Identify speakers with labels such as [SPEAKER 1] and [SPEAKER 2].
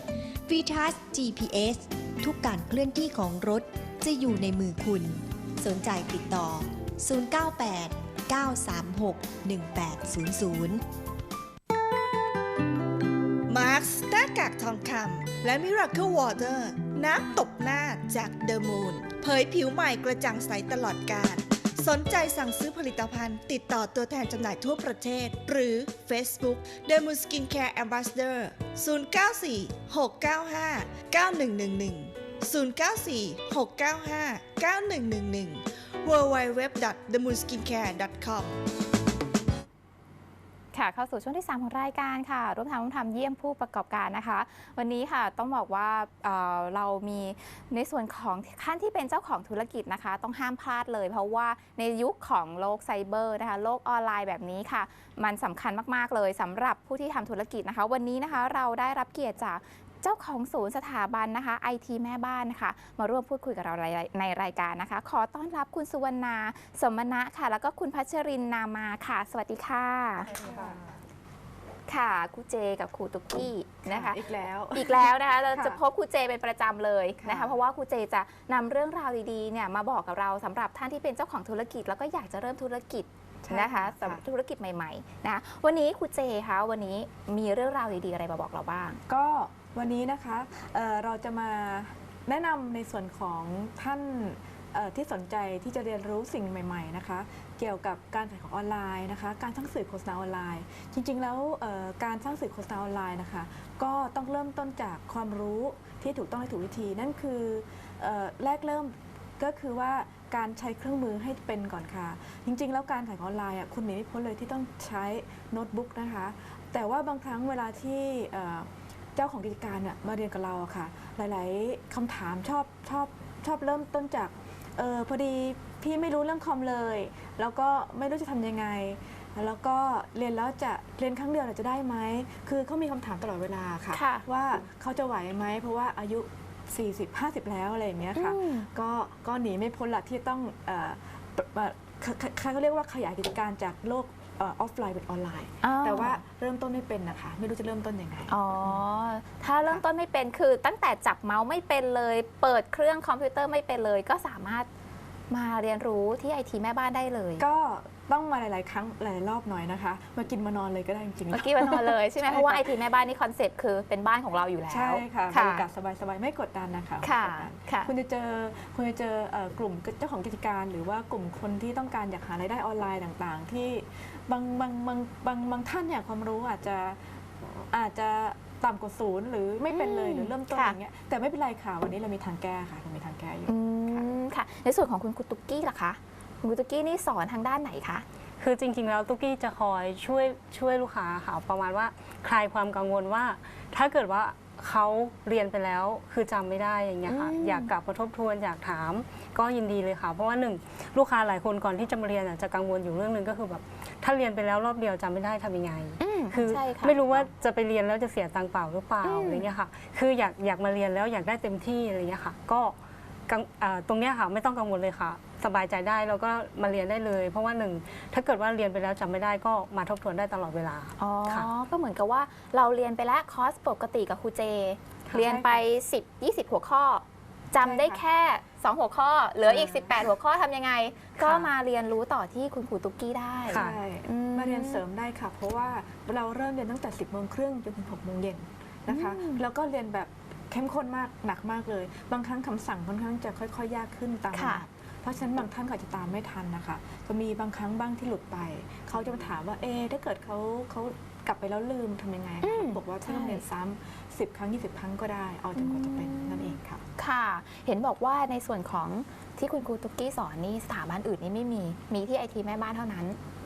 [SPEAKER 1] v i t a s GPS ทุกการเคลื่อนที่ของรถจะอยู่ในมือคุณ สนใจติดต่อ 098 936 1800
[SPEAKER 2] มาร์คหน้ากากทองคำและ Miracle Water น้ำตบหน้าจาก The Moon เผยผิวใหม่กระจ่างใสตลอดการ สนใจสั่งซื้อผลิตภัณฑ์ ติดต่อตัวแทนจำหน่ายทั่วประเทศ หรือ Facebook The Moon Skincare Ambassador 094 695 9111 094 695 9111 www.themoonskincare.com
[SPEAKER 3] ค่ะเข้าสู่ช่วงที่ 3 ของรายการค่ะร่วมทำร่วมทำเยี่ยมผู้ประกอบการนะคะ วันนี้ค่ะต้องบอกว่าเอ่อเรามีในส่วนของขั้นที่เป็นเจ้าของธุรกิจนะคะ ต้องห้ามพลาดเลย เพราะว่าในยุคของโลกไซเบอร์นะคะ โลกออนไลน์แบบนี้ค่ะ มันสำคัญมากๆเลยสำหรับผู้ที่ทำธุรกิจนะคะ วันนี้นะคะเราได้รับเกียรติจาก เจ้าของศูนย์สถาบันนะคะไอทีแม่บ้านนะคะมาร่วมพูดคุยกับเราในรายการนะคะ ขอต้อนรับคุณสุวรรณาสมณะค่ะ แล้วก็คุณพัชรินนามาค่ะ สวัสดีค่ะค่ะครูเจกับครูตุกกี้นะคะ
[SPEAKER 4] อีกแล้ว
[SPEAKER 3] อีกแล้วนะคะเรา
[SPEAKER 4] ค่ะ
[SPEAKER 3] จะพบครูเจเป็นประจำเลยนะคะ
[SPEAKER 4] ค่ะ
[SPEAKER 3] เพราะว่าครูเจจะนำเรื่องราวดีๆเนี่ยมาบอกกับเราสำหรับท่านที่เป็นเจ้าของธุรกิจ แล้วก็อยากจะเริ่มธุรกิจ
[SPEAKER 4] ใช่
[SPEAKER 3] นะคะสำหรับธุรกิจใหม่ๆนะคะวันนี้ครูเจคะวันนี้มีเรื่องราวดีๆอะไรมาบอกเราบ้าง
[SPEAKER 4] ก็ วันนี้นะคะเเราจะมาแนะนำในส่วนของท่านที่สนใจที่จะเรียนรู้สิ่งใหม่ๆนะคะ เกี่ยวกับการขายของออนไลน์นะคะ การสร้างสื่อโฆษณาออนไลน์ จริงๆ แล้วการสร้างสื่อโฆษณาออนไลน์นะคะ ก็ต้องเริ่มต้นจากความรู้ที่ถูกต้องและถูกวิธี นั่นคือออแรกเริ่มก็คือว่าการใช้เครื่องมือให้เป็นก่อนค่ะ จริง ๆ แล้วการขายของออนไลน์คุณหนีไม่พ้นเลยที่ต้องใช้โน้ตบุ๊กนะคะ แต่ว่าบางครั้งเวลาที่ เอ่อเจ้าของกิจการเนี่ยมาเรียนกับเราอะค่ะ หลาย ๆคำถามชอบชอบชอบเริ่มต้นจากเออพอดีพี่ไม่รู้เรื่องคอมเลย แล้วก็ไม่รู้จะทำยังไง แล้วก็เรียนแล้วจะเรียนครั้งเดียวเนี่ยจะได้ไหมคือเขามีคำถามตลอดเวลาค่ะ
[SPEAKER 3] ค่ะ
[SPEAKER 4] ว่าเขาจะไหวไหมเพราะว่าอายุ 40 50 แล้วอะไรอย่างเงี้ยค่ะ
[SPEAKER 3] อืม
[SPEAKER 4] ก็ก็หนีไม่พ้นละที่ต้องเอ่อเอ่อเขาเขาเขาเรียกว่าขยายกิจการจากโลก เออฟไลน์เป็นออนไลน์
[SPEAKER 3] อ๋อ
[SPEAKER 4] แต่ว่าเริ่มต้นไม่เป็นนะคะ ไม่รู้จะเริ่มต้นยังไง
[SPEAKER 3] อ๋อ ถ้าเริ่มต้นไม่เป็นคือตั้งแต่จับเมาส์ไม่เป็นเลย เปิดเครื่องคอมพิวเตอร์ไม่เป็นเลย ก็สามารถมาเรียนรู้ที่ไอทีแม่บ้านได้เลย
[SPEAKER 4] ก็ ต้องมาหลาย ๆ ครั้งหลายๆรอบหน่อยนะคะ มากินมานอนเลยก็ได้จริงๆ
[SPEAKER 3] เมื่อกี้วันนอนเลยใช่ไหม
[SPEAKER 4] ใช่
[SPEAKER 3] เพราะว่า
[SPEAKER 4] ค่ะ
[SPEAKER 3] ไอทีแม่บ้านนี่คอนเซ็ปต์คือเป็นบ้านของเราอยู่แล้ว
[SPEAKER 4] ใช่ค่ะบร
[SPEAKER 3] ค่ะ
[SPEAKER 4] รยากาศสบาย ๆ ไม่กดดันนะคะ
[SPEAKER 3] ค่ะ
[SPEAKER 4] ไม่กดดัน
[SPEAKER 3] ค่ะ
[SPEAKER 4] คุณจะเจอคุณจะเจอเอ่อกลุ่มเจ้าของกิจการหรือว่ากลุ่มคนที่ต้องการอยากหารายได้ออนไลน์ต่าง ๆ ที่บางบางบางบางบางท่านเนี่ยความรู้อาจจะอาจจะต่ำกว่าศูนย์หรือไม่เป็นเลย
[SPEAKER 3] อืม
[SPEAKER 4] หรือเริ่มต้น
[SPEAKER 3] ค่ะ
[SPEAKER 4] อย่างเงี้ยแต่ไม่เป็นไรค่ะวันนี้เรามีทางแก้ค่ะเรามีทางแก้อยู่
[SPEAKER 3] อืมค่ะในส่วนของคุณกุตุกกี้ล่ะคะ คุณกุตุกกี้นี่สอนทางด้านไหนคะ
[SPEAKER 5] คือจริงๆ แล้วตุ๊กกี้จะคอยช่วยช่วยลูกค้าค่ะประมาณว่าคลายความกังวลว่า ถ้าเกิดว่าเขาเรียนไปแล้วคือจำไม่ได้อย่างเงี้ยค่ะ
[SPEAKER 3] อืม
[SPEAKER 5] อยากกลับมาทบทวนอยากถาม ก็ยินดีเลยค่ะ เพราะว่าหนึ่งลูกค้าหลายคนก่อนที่จะมาเรียนอาจจะกังวลอยู่เรื่องหนึ่งก็คือแบบถ้าเรียนไปแล้วรอบเดียวจำไม่ได้ทำยังไง
[SPEAKER 3] อืม
[SPEAKER 5] คือ
[SPEAKER 3] ใช่ค่ะ
[SPEAKER 5] ไม่รู้ว่าจะไปเรียนแล้วจะเสียตังค์เปล่าหรือเปล่า
[SPEAKER 3] อืม
[SPEAKER 5] อะไรเงี้ยค่ะ คืออยากอยากมาเรียนแล้วอยากได้เต็มที่อะไรเงี้ยค่ะ ก็ กังอ่าตรงเนี้ยค่ะไม่ต้องกังวลเลยค่ะ สบายใจได้แล้วก็มาเรียนได้เลย เพราะว่าหนึ่งถ้าเกิดว่าเรียนไปแล้วจำไม่ได้ก็มาทบทวนได้ตลอดเวลา
[SPEAKER 3] อ๋อ
[SPEAKER 5] ค่ะ
[SPEAKER 3] ก็เหมือนกับว่าเราเรียนไปแล้วคอร์สปกติกับครูเจ
[SPEAKER 4] ค่ะ
[SPEAKER 3] เรียนไป 10 20 หัวข้อจำได้
[SPEAKER 4] ใช่ค่ะ
[SPEAKER 3] แค่ 2 หัวข้อ เหลืออีก
[SPEAKER 4] อ่า
[SPEAKER 3] 18 หัวข้อทำยังไง ก็
[SPEAKER 5] ค่ะ
[SPEAKER 3] มาเรียนรู้ต่อที่คุณครูตุกกี้ได้
[SPEAKER 5] ค่ะ
[SPEAKER 4] ใช่
[SPEAKER 3] อืม
[SPEAKER 4] มาเรียนเสริมได้ค่ะ เพราะว่าเราเริ่มเรียนตั้งแต่ 10โมงครึ่งจนถึง6โมงเย็นนะคะ
[SPEAKER 3] อืม
[SPEAKER 4] แล้วก็เรียนแบบ เข้มข้นมากหนักมากเลย บางครั้งคำสั่งค่อนข้างจะค่อยๆ ยากขึ้นตามลำ
[SPEAKER 3] ค่ะ
[SPEAKER 4] ดับเพราะฉะนั้นบางท่านก็อาจจะตามไม่ทันนะคะ จะมีบางครั้งบ้างที่หลุดไป เขาจะมาถามว่าเอ๊ะถ้าเกิดเขาเขากลับไปแล้วลืมทำยังไง
[SPEAKER 3] อืม
[SPEAKER 4] บอกว่า
[SPEAKER 3] ใช่
[SPEAKER 4] ที่ต้องเรียนซ้ำ10ครั้ง 20 ครั้งก็ได้เอาจนกว่าจะเป็นนั่นเองค่ะ
[SPEAKER 3] ค่ะ เห็นบอกว่าในส่วนของที่คุณครูตุกกี้สอนนี่สถาบันอื่นนี่ไม่มี มีที่ไอทีแม่บ้านเท่านั้น